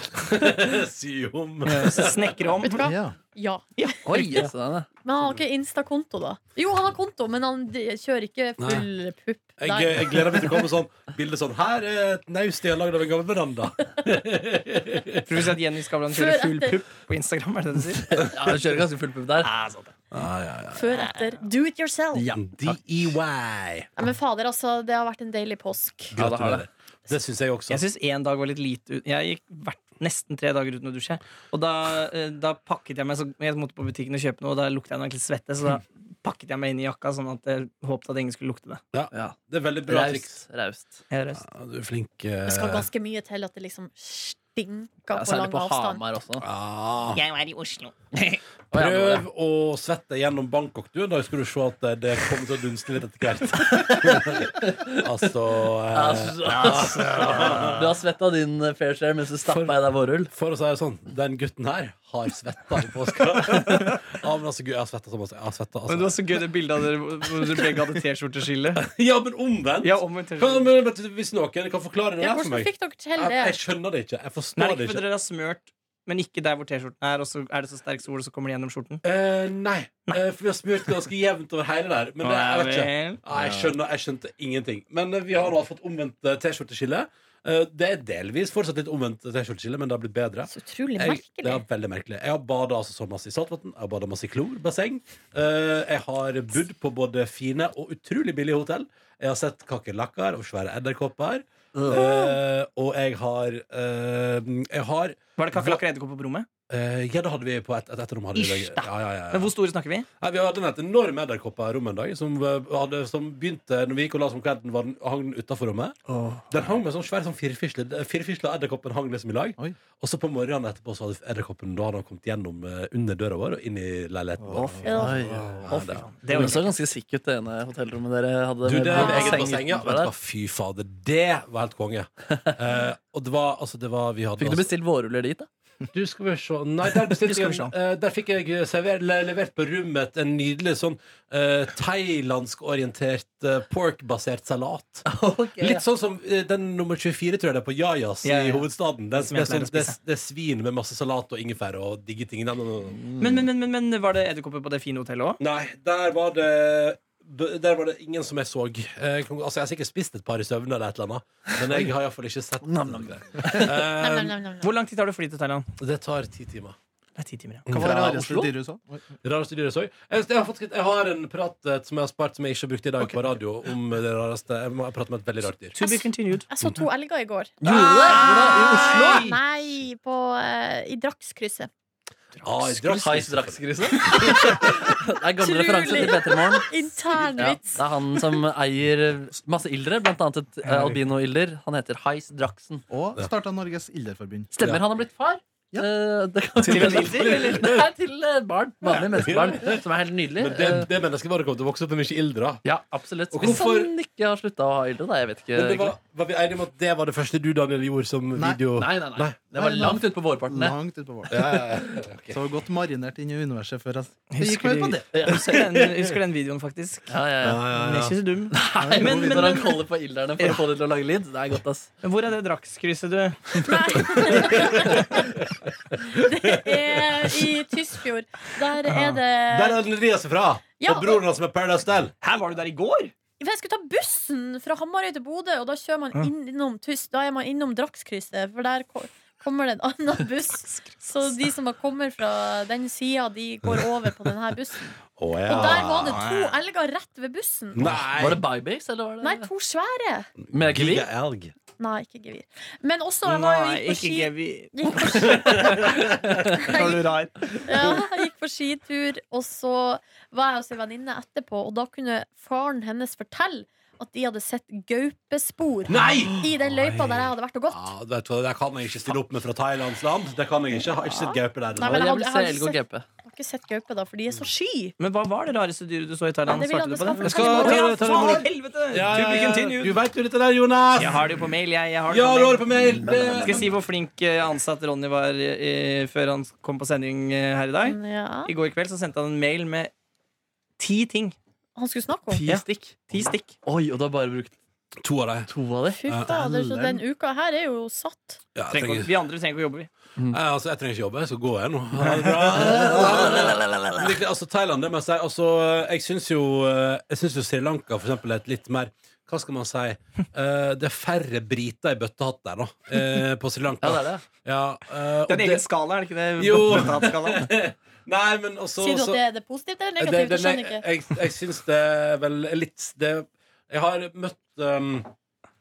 Eh, Si om. Snekker om? Vet du hva? Ja. Ja. Oi, yes, den er. Men han har ikke Insta-konto, da. Jo, han har konto, men han d- kjører ikke full pupp Jeg, eh, der. jeg gleder meg til å komme sånn bilde sånn Her er et naust jeg har lagd av en gammel veranda. Tror du ikke at Jenny Skavlan Før kjører full etter. pupp på Instagram? Er det det du sier? Ja, du kjører ganske full pupp der. Nei, sant det. sånn. Før etter. Do it yourself. Ja, E DEY. Nei, men fader, altså. Det har vært en deilig påsk. Ja, det har Gratulerer. Det syns jeg også. Jeg syns én dag var litt lite ut. Jeg gikk hvert, nesten tre dager uten å dusje. Og da, eh, da pakket jeg meg så Jeg måtte på butikken og kjøpe noe, og da lukta jeg nok litt svette. Så da pakket jeg meg inn i jakka, sånn at jeg håpet at ingen skulle lukte det. Ja. Det er veldig bra triks. Raust. raust. Jeg er raus. Ja, du er flink. eh. Det skal ganske mye til at det liksom stinker Ja, på særlig lang på avstand. Hamar også. Ja. Jeg er i Oslo. Å, ja, det var Prøv det. å svette gjennom Bangkok, du. Da skal du se at eh, det- det kommer til å dunste litt etter hvert. altså eh, Altså, Du har svetta din eh, fair share mens du stappa i deg vårrull. For å si det sånn, den gutten her har svetta i påska. ja, men altså, gud, jeg har svetta så masse. Jeg har svetta, Men det altså. var så gøy det bildet av dere hvor dere begge hadde T-skjorteskille. Ja, men omvendt! Ja, om en Kan, T-skjorte. men, vet du, hvis noen kan forklare det Ja, der for hvordan meg fikk dere til jeg, det? jeg skjønner det ikke. Jeg Nei, forstår det er det ikke. ikke fordi dere har smørt, men ikke der hvor T-skjorten er, og så er det så sterk sol, og så kommer det gjennom skjorten. Eh, nei, Eh, for vi har smurt ganske jevnt over hele der. Men det, jeg vet ikke. Ja, jeg, skjønner, jeg skjønte ingenting. Men eh, vi har nå fått omvendt eh, T-skjorteskille. Eh, Det er delvis fortsatt litt omvendt eh, T-skjorteskille, men det har blitt bedre. Så utrolig Jeg, det merkelig. er veldig merkelig Jeg har bada altså så masse i saltvann, jeg har bada masse i klorbasseng. Eh, Jeg har bodd på både fine og utrolig billige hotell. Jeg har sett kakerlakker og svære edderkopper. Eh, og jeg har eh, Jeg har Var det kakerlakker og edderkopper på rommet? eh, Ja, det hadde vi på et, et etterrom. Hadde vi det. Ish, da. Ja, ja, ja, ja. Men hvor store snakker vi? Nei, Vi hadde en enorm edderkopperom en dag som, eh, hadde, som begynte når vi gikk og la oss om kvelden, var den, hang den utafor rommet. Den hang med sånn svær sånn firfisle. Det- Firfisle og edderkoppen hang liksom i lag. Oi. Og så på morgenen etterpå så hadde edderkoppen da hadde han kommet gjennom eh, under døra vår og inn i leiligheten vår. Ja. Ja, det- Det Det var Altså- så ganske sikkert det ene hotellrommet dere hadde. Du, med det basseng er eget basseng, ja. utenfor Vet du der. hva, fy fader, det var helt konge. Eh, og det var altså det var, vi hadde Fikk du altså- bestilt vårruller dit, da? Du skal vi se Nei, der bestilte skal vi jeg en- eh, Der fikk jeg server, le- levert på rommet En nydelig sånn eh, Thailandsk-orientert eh, Pork-basert salat Litt sånn som eh, den nummer 24 tror jeg det er På Jajas Ja, ja. i hovedstaden Den som jeg er sånn, pleier å det, spise. det er svin med masse salat og ingefær Og digge ting Nei, nei, nei, nei. Men, men, men, men, men var det edderkopper på det fine hotellet òg? Nei, der var det b- der var det ingen som jeg så Eh, jeg kan- Altså jeg har sikkert spist et par i søvn eller et eller annet Men jeg har i hvert fall ikke sett det. Nei, Eh, nei, nei, nei, nei. Hvor lang tid tar det å fly til Thailand? Det tar ti timer Det er ti timer, ja. Hva var det Fra rareste Oslo? dyret du så? Oi. Rareste dyret så jeg. Jeg, jeg, har faktisk, jeg har en prat eh, som jeg har spart som jeg ikke har brukt i dag på radio, om det rareste. Jeg må prate med et veldig rart dyr. To be continued. Jeg så to elger i går. Gjorde du det? Hvor da? I Oslo? Nei, på, eh, i Drakskrysset. Ah, jeg drakk- Hais Drakskrysset? Det er gamle referanser til Petremorgen. Intern Ja, vits. det er han som eier masse ildre, blant annet et eh, albino-ilder. Han heter Hais Draksen. Og starta Norges Ilderforbund. Stemmer, Ja. han har blitt far. Ja. Eh, Det kan Til en ilder, eller? Det er til eh, barn. Vanlige menneskebarn. Som er helt nydelig. Men det, Eh, det mennesket bare kom til å vokse opp med mye ildre. Ja, absolutt. Og Hvis hvorfor- han ikke har slutta å ha ildre, da. Jeg vet ikke. Men det var, egentlig. var vi enige om at det var det første du, Daniel, gjorde som Nei. video? Nei, nei, nei. Nei, Det var Nei, langt utpå vårparten. det. Langt utpå våren. Ja, ja, ja. Ok. Så godt marinert inn i universet før jeg Det gikk Husker meg ut på du- det. Husker den, husker den videoen, faktisk. Ja, ja, ja. Den er ikke så dum. Nei, Men- men- Når han kaller på ilderne for å få det til å lage lyd. Det er godt, ass. Men hvor er det drakskrysset, du? Nei. Det er i Tysfjord. Der er Der det er den Elias fra! Ja, og broren hans med Paradise Del. Her var du der i går! For Jeg skulle ta bussen fra Hamarøy til Bodø, og da kjører man innom Tyst Da er man innom Drakskrysset, for der ko- kommer det en annen buss. Så de som har kommer fra den sida, de går over på denne bussen. Oh, Og der var det to elger rett ved bussen. Nei! Var det Bybix, eller var det Nei, to svære. Med gevir? Gigaelg. Nei, ikke gevir. Men også, jeg var jo Nei, gikk på ikke ski. Gevi. Gikk på ski. Var du rar? Ja, jeg gikk på skitur, og så var jeg hos ei venninne etterpå, og da kunne faren hennes fortelle at de hadde sett gaupespor i den løypa der jeg hadde vært og gått. Ja, vet du hva, Det kan jeg ikke stille opp med fra Thailandsland. Det kan jeg ikke. Jeg har ikke sett gaupe der. Nei, men- Jeg jeg vil har- se jeg har Elg og GP. Jeg har ikke sett gaupe, da, for de er så sky. Men hva var det rareste dyret du så i Ja, Thailand? det vil jeg Svarte du på at det? jeg skal ta- Jeg Jeg skal ta- ta- ta- faen, Ja, helvete! ja, To be ja. continued. Du vet jo dette der, Jonas! Jeg har det jo på mail, jeg. jeg har det Ja, på du mail. har det på mail! Skal jeg si hvor flink eh, ansatt Ronny var eh, før han kom på sending eh, her i dag? Ja. I går kveld så sendte han en mail med ti ting. Han skulle snakke om. Ja. stikk. Ti stikk. Oi, og du har bare brukt to av dem. to av dem? Fy fader, så den uka her er jo satt. Ja, jeg, Trenger ikke å- trenger, Vi andre trenger ikke å jobbe, vi. Nei, altså, jeg trenger ikke jobbe, så går jeg nå. Ha det bra. Men virkelig, altså, Thailand, det må jeg si. Altså, jeg syns jo, eh, jeg synes jo Sri Lanka for eksempel, er et litt mer Hva skal man si? Eh, det er færre briter i bøttehatt der nå, eh, på Sri Lanka. Ja, det er det. Ja, eh, og Det er en det- egen skala, er det ikke det? Jo. Bøttehattskalaen. Nei, men også, Sier du at også- det er det positivt eller Det- det- negativt? Jeg skjønner Jeg, ikke. jeg, jeg syns det er vel litt det, Jeg har møtt um,